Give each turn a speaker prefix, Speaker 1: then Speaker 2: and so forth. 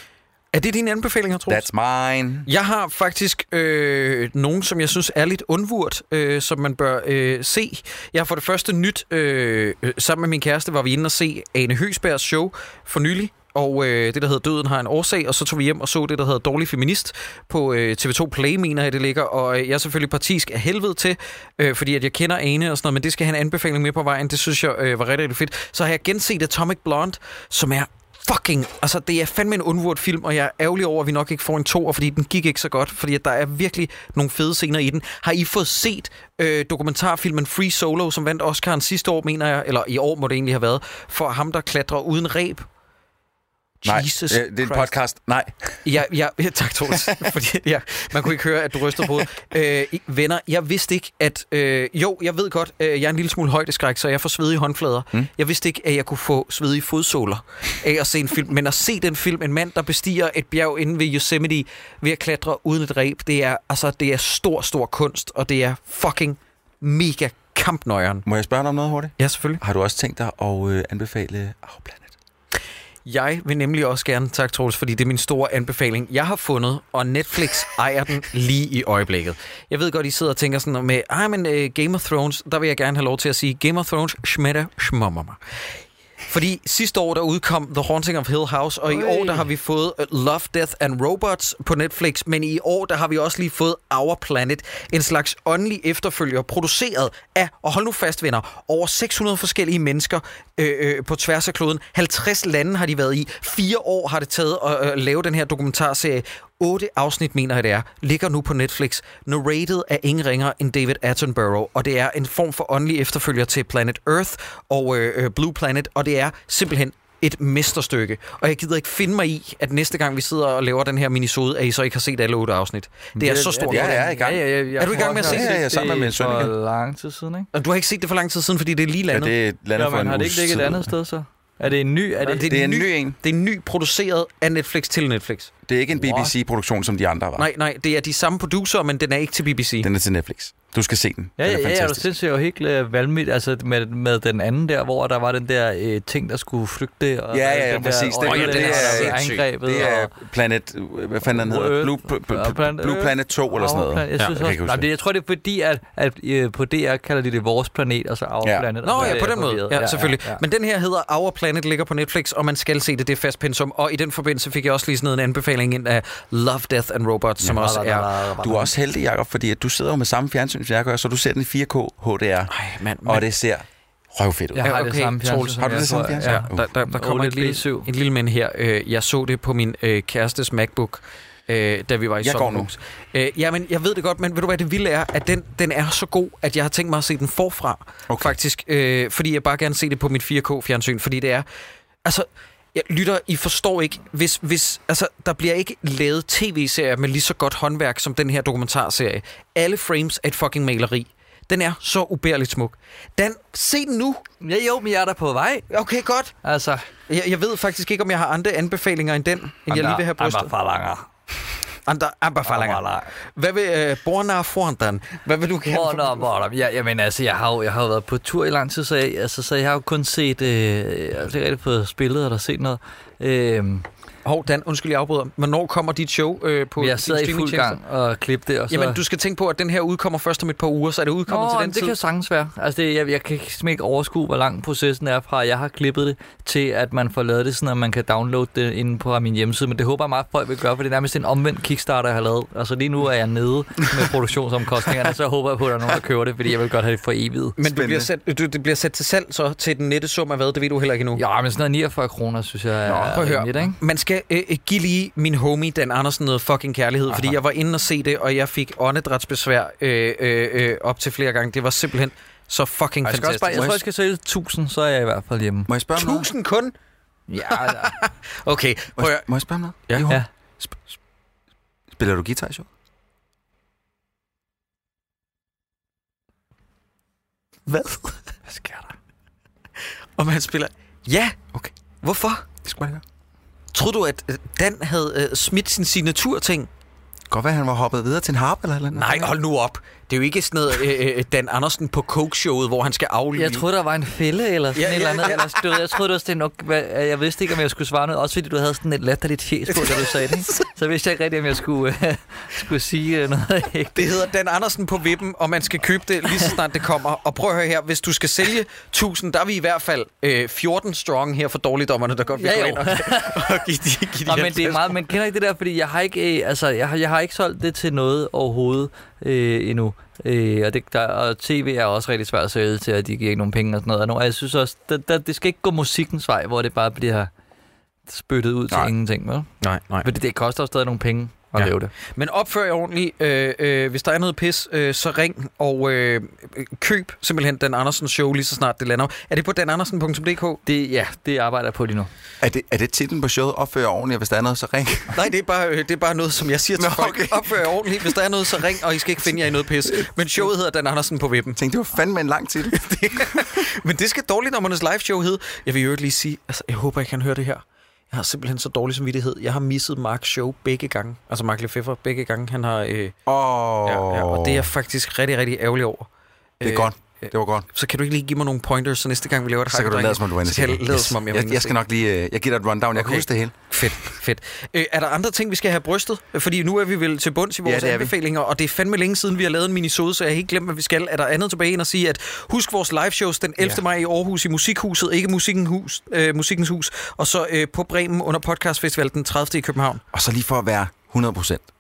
Speaker 1: Er det dine anbefalinger, Troels?
Speaker 2: That's mine.
Speaker 1: Jeg har faktisk øh, nogen, som jeg synes er lidt undvurt, øh, som man bør øh, se. Jeg har for det første nyt, øh, øh, sammen med min kæreste var vi inde og se Ane Høsbergs show for nylig. Og øh, det, der hedder Døden har en årsag, og så tog vi hjem og så det, der hedder Dårlig Feminist på øh, TV2 Play, mener jeg, det ligger. Og øh, jeg er selvfølgelig partisk af helvede til, øh, fordi at jeg kender Ane og sådan noget, men det skal have en anbefaling med på vejen. Det synes jeg øh, var rigtig, rigtig fedt. Så har jeg genset Atomic Blonde, som er fucking... Altså, det er fandme en undvurt film, og jeg er ærgerlig over, at vi nok ikke får en to, fordi den gik ikke så godt, fordi der er virkelig nogle fede scener i den. Har I fået set øh, dokumentarfilmen Free Solo, som vandt Oscar'en sidste år, mener jeg, eller i år må det egentlig have været, for ham, der klatrer uden ræb?
Speaker 2: Nej,
Speaker 1: Jesus
Speaker 2: øh, det er en
Speaker 1: Christ.
Speaker 2: podcast. Nej.
Speaker 1: Ja, ja, ja tak, Troels. Fordi ja, man kunne ikke høre, at du rystede på hovedet. øh, Venner, jeg vidste ikke, at... Øh, jo, jeg ved godt, øh, jeg er en lille smule højdeskræk, så jeg får svedige håndflader. Mm. Jeg vidste ikke, at jeg kunne få svedige fodsåler af at se en film. Men at se den film, en mand, der bestiger et bjerg inde ved Yosemite ved at klatre uden et ræb, det er, altså, det er stor, stor kunst, og det er fucking mega kampnøjeren.
Speaker 2: Må jeg spørge dig om noget hurtigt?
Speaker 1: Ja, selvfølgelig.
Speaker 2: Har du også tænkt dig at øh, anbefale Afplanet?
Speaker 1: Jeg vil nemlig også gerne, tak Troels, fordi det er min store anbefaling. Jeg har fundet, og Netflix ejer den lige i øjeblikket. Jeg ved godt, I sidder og tænker sådan med, ej, men uh, Game of Thrones, der vil jeg gerne have lov til at sige, Game of Thrones, schmetter schmommer. Fordi sidste år, der udkom The Haunting of Hill House, og i år, der har vi fået Love, Death and Robots på Netflix, men i år, der har vi også lige fået Our Planet, en slags åndelig efterfølger, produceret af, og hold nu fast venner, over 600 forskellige mennesker øh, øh, på tværs af kloden. 50 lande har de været i. Fire år har det taget at øh, lave den her dokumentarserie. Otte afsnit, mener jeg det er, ligger nu på Netflix. Narrated af ingen ringer end David Attenborough, og det er en form for åndelig efterfølger til Planet Earth og øh, øh, Blue Planet, og det er simpelthen et mesterstykke. Og jeg gider ikke finde mig i, at næste gang vi sidder og laver den her minisode, at I så ikke har set alle otte afsnit. Det er så stort.
Speaker 2: ja, jeg er i gang.
Speaker 3: Ja, ja, ja,
Speaker 1: Er du i gang med at se
Speaker 2: det? Ja, ja, sammen med min søn
Speaker 3: For lang tid siden, ikke?
Speaker 1: Og du har ikke set det for lang tid siden, fordi det er lige
Speaker 2: Ja,
Speaker 1: landet.
Speaker 2: det lander
Speaker 3: Ja,
Speaker 2: for
Speaker 3: men
Speaker 2: en
Speaker 3: har det ikke ligget et andet sted så? Er det en ny? Er det,
Speaker 1: det,
Speaker 2: Det er en ny en.
Speaker 1: Det er ny produceret af Netflix til Netflix.
Speaker 2: Det er ikke en BBC-produktion, som de andre var.
Speaker 1: Nej, nej, det er de samme producer, men den er ikke til BBC.
Speaker 2: Den er til Netflix. Du skal se den.
Speaker 3: Ja,
Speaker 2: den
Speaker 3: ja,
Speaker 2: er
Speaker 3: ja, ja, du
Speaker 2: fantastisk.
Speaker 3: synes jo helt uh, valgmidt, altså med, med den anden der, hvor der var den der uh, ting, der skulle flygte. Og
Speaker 2: Ja, ja, ja,
Speaker 3: den
Speaker 2: præcis.
Speaker 3: Der,
Speaker 2: Det-
Speaker 3: og
Speaker 1: det er
Speaker 3: angrebet.
Speaker 2: Det er Planet... Hvad fanden den hedder? Blue,
Speaker 3: Ja, Planet
Speaker 2: Blue. Planet 2 eller sådan noget.
Speaker 3: Jeg
Speaker 2: Ja,
Speaker 3: synes
Speaker 2: jeg kan
Speaker 3: også, nej,
Speaker 2: det.
Speaker 3: jeg tror, det er fordi, at, at uh, på DR kalder de det vores planet, og så Our
Speaker 2: Ja.
Speaker 3: Planet.
Speaker 1: Nå ja, på den måde. Ja, selvfølgelig.
Speaker 3: Ja, ja.
Speaker 1: Men den her hedder Our Planet, ligger på Netflix, og man skal se det, det er fast pensum. Og i den forbindelse fik jeg også lige sådan en anbefaling ind af Love, Death and Robots, som også er...
Speaker 2: Du er også heldig, Jacob, fordi at du sidder jo med samme fjernsyn, som jeg gør, så du ser den i 4K HDR,
Speaker 1: Ej, mand,
Speaker 2: og det ser røvfedt ud.
Speaker 3: Jeg har
Speaker 1: Ja,
Speaker 3: det
Speaker 1: okay,
Speaker 3: samme fjernsyn.
Speaker 2: har du
Speaker 3: som
Speaker 2: det samme fjernsyn?
Speaker 1: Ja,
Speaker 2: Uh.
Speaker 1: der, der, der kommer et lille,
Speaker 3: B7.
Speaker 1: et lille mænd her. Øh, Jeg så det på min øh, kærestes MacBook, øh, da vi var i
Speaker 2: Jeg går
Speaker 1: sommerhus. Øh, jamen, jeg ved det godt, men ved du hvad det vilde er? At den, den er så god, at jeg har tænkt mig at se den forfra,
Speaker 2: Okay.
Speaker 1: faktisk. Øh, fordi jeg bare gerne se det på mit 4K-fjernsyn, fordi det er... Altså, Ja, lytter, I forstår ikke, hvis, hvis altså, der bliver ikke lavet tv-serier med lige så godt håndværk som den her dokumentarserie. Alle frames er et fucking maleri. Den er så ubærligt smuk. Dan, se den nu.
Speaker 3: Ja, jo, men jeg er der på vej.
Speaker 1: Okay, godt.
Speaker 3: Altså,
Speaker 1: Jeg, jeg ved faktisk ikke, om jeg har andre anbefalinger end den, end jeg lige vil have brystet.
Speaker 3: Andre falanger.
Speaker 1: Andre anbefalinger. Hvad vil uh, Borna Forndan? Hvad vil du gerne?
Speaker 3: Hvor der, ja, jamen, altså, jeg har, jo, jeg har jo været på tur i lang tid, så jeg, altså, så jeg har jo kun set, øh, jeg har ikke rigtig fået spillet eller set noget. Øh,
Speaker 1: Hov, Dan, undskyld, jeg afbryder. Hvornår kommer dit show øh, på
Speaker 3: jeg sidder i fuld gang og klip det, og så...
Speaker 1: Jamen, du skal tænke på, at den her udkommer først om et par uger, så er det udkommet
Speaker 3: Nå,
Speaker 1: til den
Speaker 3: det
Speaker 1: tid.
Speaker 3: kan sagtens være. Altså, det, jeg, jeg kan simpelthen ikke overskue, hvor lang processen er fra, at jeg har klippet det, til at man får lavet det sådan, at man kan downloade det inde på min hjemmeside. Men det håber jeg meget, folk vil gøre, for det er nærmest en omvendt Kickstarter, jeg har lavet. Altså, lige nu er jeg nede med produktionsomkostningerne, så håber jeg på, at der er nogen, der køber det, fordi jeg vil godt have det for evigt.
Speaker 1: Men du bliver sat, du, det bliver sat til salg så til den nette sum af hvad? Det ved du heller ikke endnu.
Speaker 3: Ja, men sådan noget 49 kroner, synes jeg er
Speaker 1: prøv at høre.
Speaker 3: rimeligt, ikke?
Speaker 1: Man skal øh, øh, give lige min homie Dan Andersen noget fucking kærlighed, fordi jeg var inde og se det, og jeg fik åndedrætsbesvær øh, øh, øh, op til flere gange. Det var simpelthen så fucking
Speaker 3: Jeg, skal også
Speaker 1: fantastisk.
Speaker 3: bare, jeg tror, jeg skal sælge 1000, så er jeg i hvert fald hjemme.
Speaker 2: Må jeg spørge om noget?
Speaker 1: Tusind kun?
Speaker 3: Ja, altså.
Speaker 1: Okay,
Speaker 2: Må jeg, må jeg spørge om noget?
Speaker 1: Ja.
Speaker 3: Ja.
Speaker 2: Sp- sp- spiller du guitar i showet? Hvad?
Speaker 3: Hvad sker der?
Speaker 1: om han spiller... Ja,
Speaker 2: Okay.
Speaker 1: hvorfor?
Speaker 2: Det skulle man høre.
Speaker 1: Troede du, at øh, Dan havde øh, smidt sin signaturting?
Speaker 2: Godt være, han var hoppet videre til en harp eller eller andet.
Speaker 1: Nej, hold nu op. Det er jo ikke sådan noget øh, øh, Dan Andersen på Coke-showet, hvor han skal aflive.
Speaker 3: Jeg troede, der var en fælde eller sådan
Speaker 1: Ja,
Speaker 3: et
Speaker 1: ja,
Speaker 3: eller andet. Eller, ved, jeg troede, det var sådan nok... Hvad, jeg vidste ikke, om jeg skulle svare noget. Også fordi du havde sådan et latterligt fjes på, da du sagde det. ikke? Så vidste jeg ikke rigtigt, om jeg skulle, øh, skulle sige øh, noget ægte.
Speaker 1: Det hedder Dan Andersen på vippen, og man skal købe det lige så snart det kommer. Og prøv at høre her, hvis du skal sælge 1000, der er vi i hvert fald øh, 14 strong her for dårligdommerne, der godt vil
Speaker 3: Ja,
Speaker 1: gå ind og, og give de, give de
Speaker 3: Nå, men det er
Speaker 1: 50.
Speaker 3: meget, man kender ikke det der, fordi jeg har ikke, øh, altså, jeg har, jeg har ikke solgt det til noget overhovedet øh, endnu. Øh, og, det, der, og tv er også rigtig svært at sælge til, at de giver ikke nogen penge og sådan noget. Og jeg synes også, det, det, det skal ikke gå musikkens vej, hvor det bare bliver spyttet ud til
Speaker 2: Nej.
Speaker 3: ingenting, vel?
Speaker 1: Nej, nej.
Speaker 3: Fordi det koster jo stadig nogle penge at
Speaker 1: Ja.
Speaker 3: lave det.
Speaker 1: Men opfør jer ordentligt. Øh, øh, hvis der er noget pis, øh, så ring og øh, køb simpelthen Dan Andersen show lige så snart det lander. Er det på danandersen.dk?
Speaker 3: det. Ja, det arbejder jeg på lige nu.
Speaker 2: Er det, er det titlen på showet? Opfør ordentligt, og hvis der er noget, så ring.
Speaker 1: Nej, det er, bare, øh, det er bare noget, som jeg siger til
Speaker 2: Nå,
Speaker 1: folk.
Speaker 2: okay.
Speaker 1: Opfør jer ordentligt. Hvis der er noget, så ring, og I skal ikke finde jer i noget pis. Men showet hedder Dan Andersen på vippen.
Speaker 2: Jeg tænkte, det var fandme en lang titel.
Speaker 1: Men det skal dårligdommernes live show hedde. Jeg vil jo ikke lige sige, altså jeg håber, jeg kan høre det her. Jeg har simpelthen så dårlig samvittighed. Jeg har misset Marks show begge gange. Altså Mark Lefebvre begge gange. Han har... Øh,
Speaker 2: Åh,
Speaker 1: ja, ja, og det er jeg faktisk rigtig, rigtig ærgerlig over.
Speaker 2: det er
Speaker 1: Øh,
Speaker 2: godt. Det var godt.
Speaker 1: Så kan du ikke lige give mig nogle pointers, så næste gang vi laver det
Speaker 2: Så kan du lade som om, du inde
Speaker 1: Så kan jeg lade som om, jeg
Speaker 2: jeg, jeg skal nok lige... øh, Jeg giver dig et rundown. Jeg kan
Speaker 1: Okay.
Speaker 2: huske det hele.
Speaker 1: Fedt, fedt. Øh, er der andre ting, vi skal have brystet? Fordi nu er vi vel til bunds i vores
Speaker 2: Ja, det er vi.
Speaker 1: anbefalinger, og det er fandme længe siden, vi har lavet en minisode, så jeg har helt glemt, hvad vi skal. Er der andet tilbage end at sige, at husk vores live shows den 11.
Speaker 2: Ja.
Speaker 1: maj i Aarhus i Musikhuset, ikke Musikkens Hus, øh, Musikkens Hus, og så øh, på Bremen under Podcast Festival den 30. i København.
Speaker 2: Og så lige for at være 100%